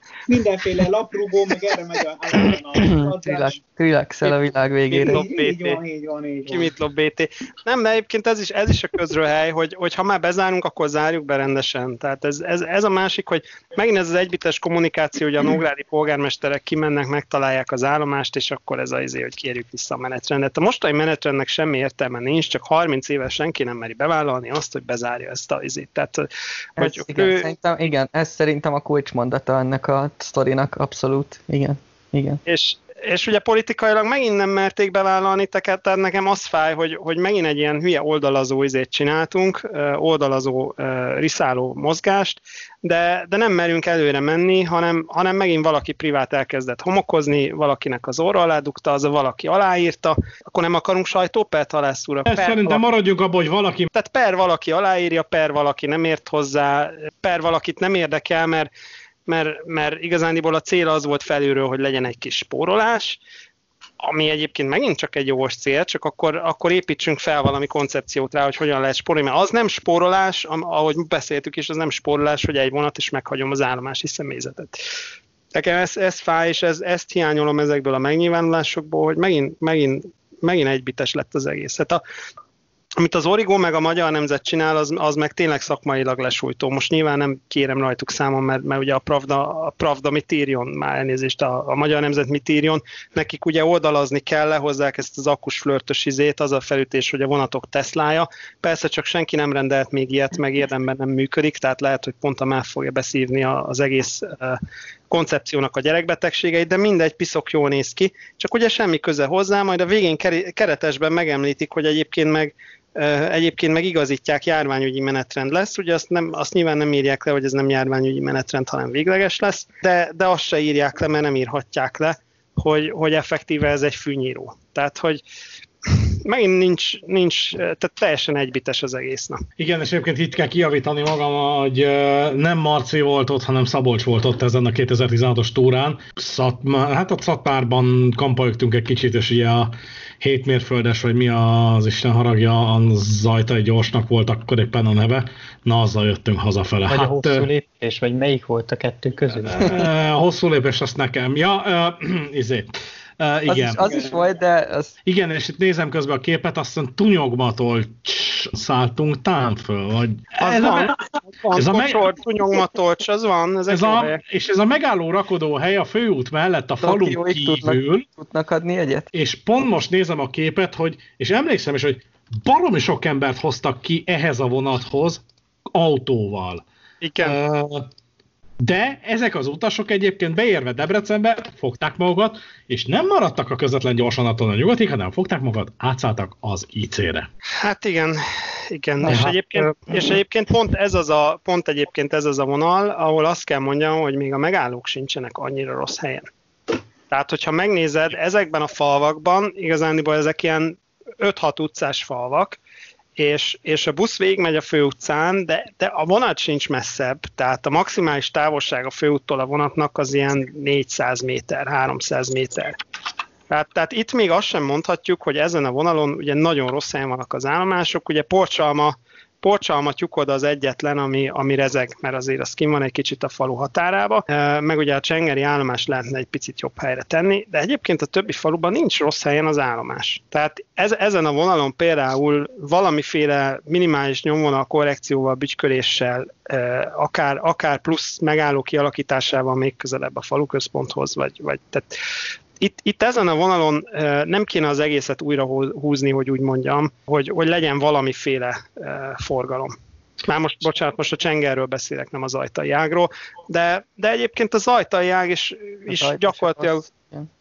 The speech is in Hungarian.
Mindenféle laprugó, meg erre megy a, a, a világ végére. Így, így van, így van, így van. Ki mit lob BT. Nem, de egyébként ez is, ez is a közröhely, hogy, hogy ha már bezárunk, akkor zárjuk be rendesen. Tehát ez, ez, ez a másik, hogy megint ez az egybites kommunikáció, hogy a nógrádi polgármesterek kimennek, megtalálják az állomást, és akkor ez az izé, hogy kérjük vissza a menetrendet. A mostani menetrendnek semmi értelme nincs, csak 30 éves senki nem meri bevállalni azt, hogy bezárja ezt a izét. Tehát, hogy ez, igen, ő... szerintem, igen, ez szerintem a kulcsmondata ennek a sztorinak, abszolút, igen. Igen. És, és ugye politikailag megint nem merték bevállalni, tehát nekem az fáj, hogy, hogy megint egy ilyen hülye oldalazó izét csináltunk, oldalazó, riszáló mozgást, de, de nem merünk előre menni, hanem, hanem megint valaki privát elkezdett homokozni, valakinek az orra alá dugta, az a valaki aláírta, akkor nem akarunk sajtópert halászúra. Per szerintem valaki... maradjunk abban, hogy valaki... Tehát per valaki aláírja, per valaki nem ért hozzá, per valakit nem érdekel, mert mert, mert igazániból a cél az volt felülről, hogy legyen egy kis spórolás, ami egyébként megint csak egy jogos cél, csak akkor, akkor építsünk fel valami koncepciót rá, hogy hogyan lehet spórolni, mert az nem spórolás, ahogy beszéltük is, az nem spórolás, hogy egy vonat is meghagyom az állomási személyzetet. Nekem ez, ez fáj, és ez, ezt hiányolom ezekből a megnyilvánulásokból, hogy megint, megint, megint egybites lett az egész. Hát a, amit az Origo meg a Magyar Nemzet csinál, az, az meg tényleg szakmailag lesújtó. Most nyilván nem kérem rajtuk számon, mert, mert ugye a Pravda, a Pravda mit írjon, már elnézést, a, a Magyar Nemzet mit írjon, nekik ugye oldalazni kell, lehozzák ezt az akkus flörtös izét, az a felütés, hogy a vonatok Teslája. Persze csak senki nem rendelt még ilyet, meg érdemben nem működik, tehát lehet, hogy pont a MÁV fogja beszívni az egész koncepciónak a gyerekbetegségeit, de mindegy, piszok jól néz ki, csak ugye semmi köze hozzá, majd a végén keretesben megemlítik, hogy egyébként meg Egyébként meg igazítják, járványügyi menetrend lesz, ugye azt, nem, azt nyilván nem írják le, hogy ez nem járványügyi menetrend, hanem végleges lesz, de, de azt se írják le, mert nem írhatják le, hogy, hogy effektíve ez egy fűnyíró. Tehát, hogy megint nincs, nincs, tehát teljesen egybites az egész nap. Igen, és egyébként itt kell kijavítani magam, hogy nem Marci volt ott, hanem Szabolcs volt ott ezen a 2016-os túrán. Szatmár, hát a Szatmárban kampolygtunk egy kicsit, és ugye a hétmérföldes, vagy mi az Isten haragja, az Zajtai gyorsnak volt akkor éppen a neve, na azzal jöttünk hazafele. Vagy hát, a hosszú lépés, vagy melyik volt a kettő közül? A hosszú lépés azt nekem. Ja, izé. Uh, igen. Az is, az is volt, de... Az... Igen, és itt nézem közben a képet, azt mondja, tunyogmatól szálltunk tám föl, vagy... Az ez van, a, van, ez a meg... tunyogmatolcs, az van, ez, ez a, És ez a megálló rakodó hely a főút mellett a falu kívül. Tudnak, tudnak adni egyet? És pont most nézem a képet, hogy, és emlékszem is, hogy baromi sok embert hoztak ki ehhez a vonathoz autóval. Igen. Uh, de ezek az utasok egyébként beérve Debrecenbe fogták magukat, és nem maradtak a közvetlen gyorsonaton a nyugatig, hanem fogták magukat, átszálltak az IC-re. Hát igen, igen. és, hát, egyébként, és egyébként pont ez az a, pont egyébként ez az a vonal, ahol azt kell mondjam, hogy még a megállók sincsenek annyira rossz helyen. Tehát, hogyha megnézed, ezekben a falvakban, igazániból ezek ilyen 5-6 utcás falvak, és, és a busz végigmegy a főutcán, de, de a vonat sincs messzebb, tehát a maximális távolság a főúttól a vonatnak az ilyen 400 méter, 300 méter. Tehát, tehát itt még azt sem mondhatjuk, hogy ezen a vonalon ugye nagyon rossz helyen vannak az állomások, ugye Porcsalma Porcsalma tyukod az egyetlen, ami, ami rezeg, mert azért az kim van egy kicsit a falu határába, meg ugye a csengeri állomás lehetne egy picit jobb helyre tenni, de egyébként a többi faluban nincs rossz helyen az állomás. Tehát ez, ezen a vonalon például valamiféle minimális nyomvonal korrekcióval, bicsköléssel, akár, akár plusz megálló kialakításával még közelebb a falu központhoz, vagy, vagy tehát itt, itt ezen a vonalon nem kéne az egészet újra húzni, hogy úgy mondjam, hogy, hogy legyen valamiféle forgalom. Már most, bocsánat, most a csengerről beszélek, nem az ajtai ágról, de, de egyébként az ajtai ág is, is gyakorlatilag... Az,